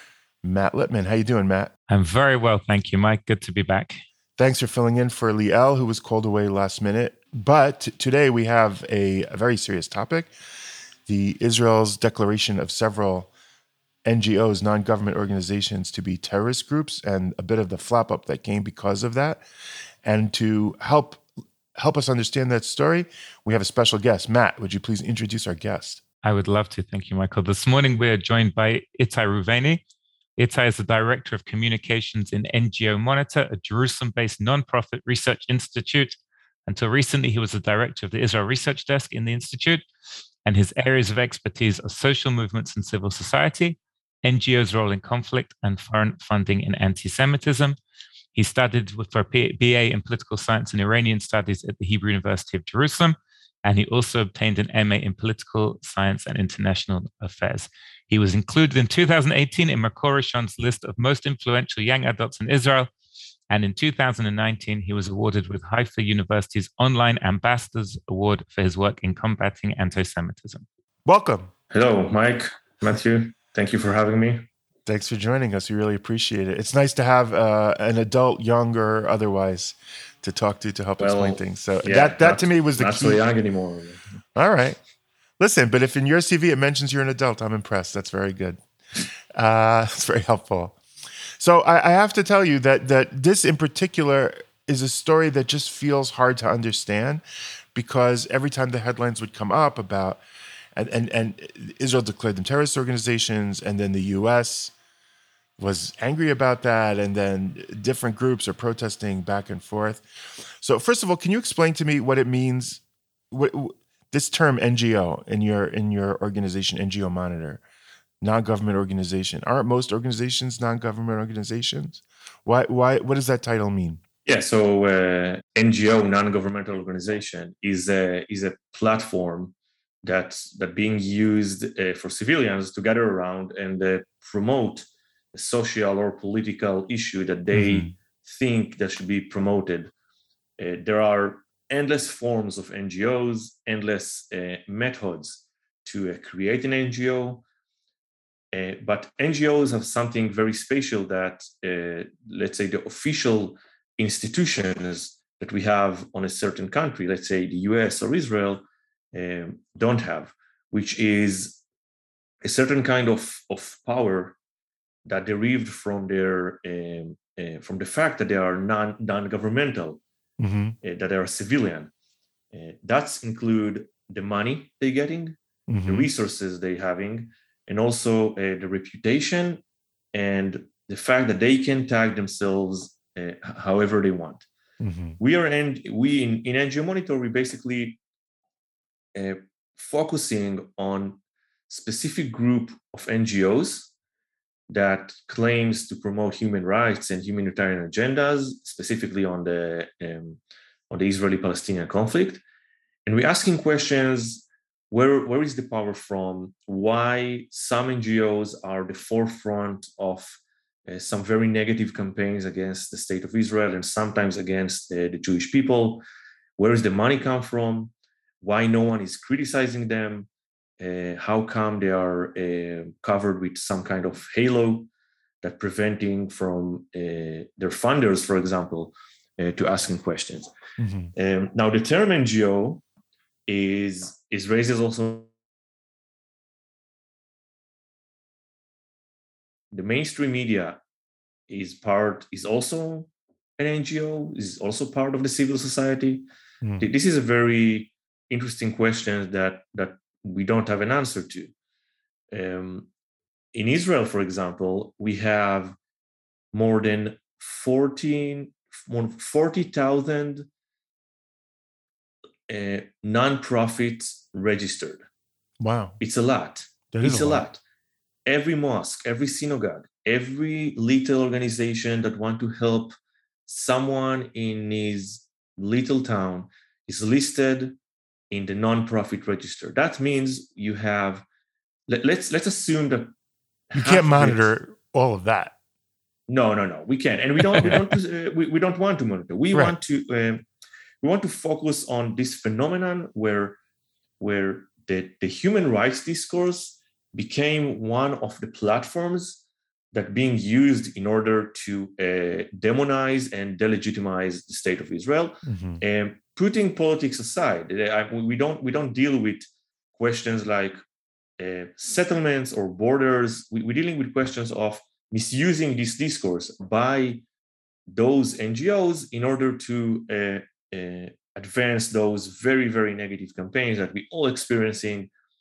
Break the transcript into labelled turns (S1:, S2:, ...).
S1: Matt Lipman. How you doing, Matt?
S2: I'm very well, thank you, Mike. Good to be back.
S1: Thanks for filling in for Liel, who was called away last minute. But today we have a, a very serious topic the Israel's declaration of several NGOs, non government organizations, to be terrorist groups, and a bit of the flap up that came because of that. And to help help us understand that story, we have a special guest. Matt, would you please introduce our guest?
S2: I would love to. Thank you, Michael. This morning we're joined by Itai Reuveni. Itai is the director of communications in NGO Monitor, a Jerusalem based nonprofit research institute. Until recently, he was the director of the Israel Research Desk in the institute and his areas of expertise are social movements and civil society, NGOs' role in conflict, and foreign funding in anti Semitism. He studied for a BA in political science and Iranian studies at the Hebrew University of Jerusalem, and he also obtained an MA in political science and international affairs. He was included in 2018 in Makor Rishon's list of most influential young adults in Israel and in 2019, he was awarded with Haifa University's Online Ambassadors Award for his work in combating anti Semitism.
S1: Welcome.
S3: Hello, Mike, Matthew. Thank you for having me.
S1: Thanks for joining us. We really appreciate it. It's nice to have uh, an adult, younger, otherwise, to talk to to help well, explain things. So yeah, that that
S3: not,
S1: to me was the
S3: not
S1: key.
S3: so young anymore.
S1: All right. Listen, but if in your CV it mentions you're an adult, I'm impressed. That's very good. Uh, it's very helpful. So I, I have to tell you that that this in particular is a story that just feels hard to understand because every time the headlines would come up about and, and, and Israel declared them terrorist organizations, and then the U.S. was angry about that, and then different groups are protesting back and forth. So, first of all, can you explain to me what it means? What, this term NGO in your in your organization, NGO Monitor non-government organization. Aren't most organizations non-government organizations? Why? Why? What does that title mean?
S3: Yeah, so uh, NGO, non-governmental organization, is a is a platform that that being used uh, for civilians to gather around and uh, promote a social or political issue that they mm-hmm. think that should be promoted. Uh, there are endless forms of NGOs, endless uh, methods to uh, create an NGO, uh, but NGOs have something very special that, uh, let's say, the official institutions that we have on a certain country, let's say the US or Israel, um, don't have, which is a certain kind of, of power that derived from their um, uh, from the fact that they are non non-governmental, mm-hmm. Uh, that they are civilian. Uh, that's include the money they're getting, mm-hmm. the resources they're having, and also uh, the reputation and the fact that they can tag themselves uh, however they want. Mm-hmm. We are in we in, in NGO Monitor we basically uh, focusing on specific group of NGOs that claims to promote human rights and humanitarian agendas, specifically on the um, on the Israeli-Palestinian conflict, and we're asking questions where where is the power from? Why some ngos are the forefront of uh, some very negative campaigns against the state of israel and sometimes against uh, the jewish people? Where does the money come from? Why no one is criticizing them? Uh, how come they are uh, covered with some kind of halo that preventing from uh, their funders for example uh, to asking questions? Mm-hmm. um, now the term ngo is is raises also the mainstream media is part is also an ngo is also part of the civil society mm. this is a very interesting question that that we don't have an answer to um, in israel for example we have more than 14 40,000 uh, non-profits registered.
S1: Wow,
S3: it's a lot. That it's a lot. lot. Every mosque, every synagogue, every little organization that want to help someone in his little town is listed in the non-profit register. That means you have let, let's let's assume that
S1: You can't
S3: of it-
S1: monitor all of that.
S3: No, no, no. We can't, and we don't. We don't. Uh, we, we don't want to monitor. We
S1: Right.
S3: want to. Um, we want to focus on this phenomenon where, where the the human rights discourse became one of the platforms that being used in order to uh, demonize and delegitimize the state of Israel.
S1: Mhm.
S3: And putting politics aside, uh, I- we don't we don't deal with questions like uh, settlements or borders. We, we're dealing with questions of misusing this discourse by those NGOs in order to uh, uh, advance those very very negative campaigns that we all experiencing